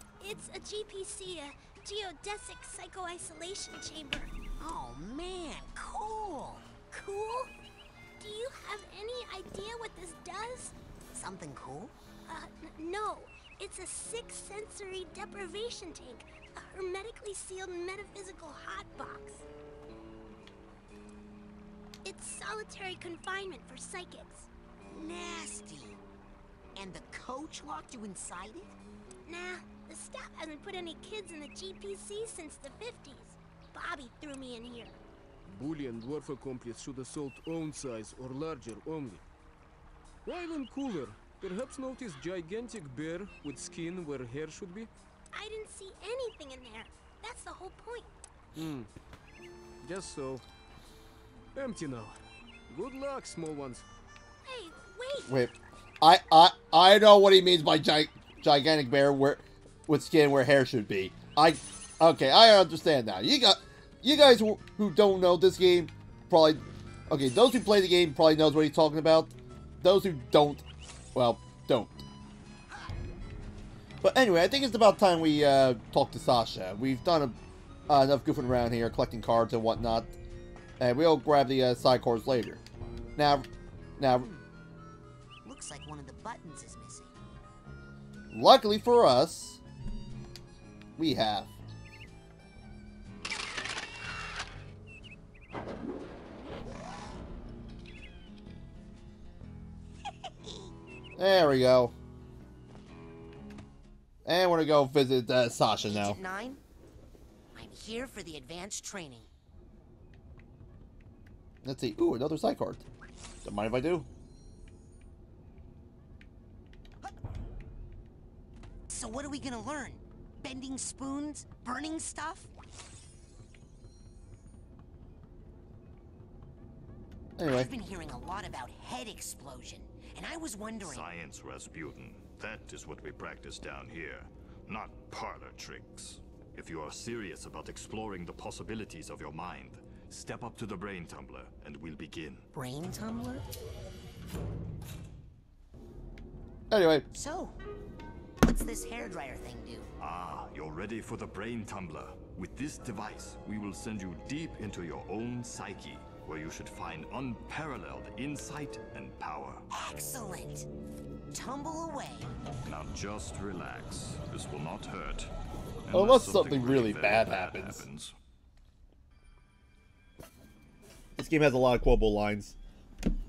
Something cool? Uh, no. It's a six-sensory deprivation tank, a hermetically sealed metaphysical hotbox. It's solitary confinement for psychics. Nasty. And the coach locked you inside it? Nah, the staff hasn't put any kids in the GPC since the 50s. Bobby threw me in here. Bully and dwarf accomplice should assault own size or larger only. While in cooler, perhaps notice gigantic bear with skin where hair should be? I didn't see anything in there. That's the whole point. Hmm. Just so. Empty now. Good luck, small ones. Hey, wait! Wait. I I I know what he means by gi gigantic bear where with skin where hair should be. I okay, I understand now. You got you guys who, who don't know this game probably okay. Those who play the game probably knows what he's talking about. Those who don't, well, don't. But anyway, I think it's about time we uh, talk to Sasha. We've done a, uh, enough goofing around here, collecting cards and whatnot, and we'll grab the uh, psi cores later. Now, now, Looks like one of the buttons is missing. luckily for us, we have. There we go. And we're gonna go visit uh, Sasha now. Agent 9? I'm here for the advanced training. Let's see. Ooh, another psi card. Don't mind if I do. So what are we gonna learn? Bending spoons? Burning stuff? Anyway, I've been hearing a lot about head explosion, and I was wondering... Science, Razputin. That is what we practice down here, not parlor tricks. If you are serious about exploring the possibilities of your mind, step up to the brain tumbler and we'll begin. Brain tumbler? anyway, So, what's this hairdryer thing do? Ah, you're ready for the brain tumbler. With this device, we will send you deep into your own psyche, where you should find unparalleled insight and power. Excellent! Tumble away. Now just relax. This will not hurt. Unless something really very bad happens. happens. this game has a lot of quotable lines.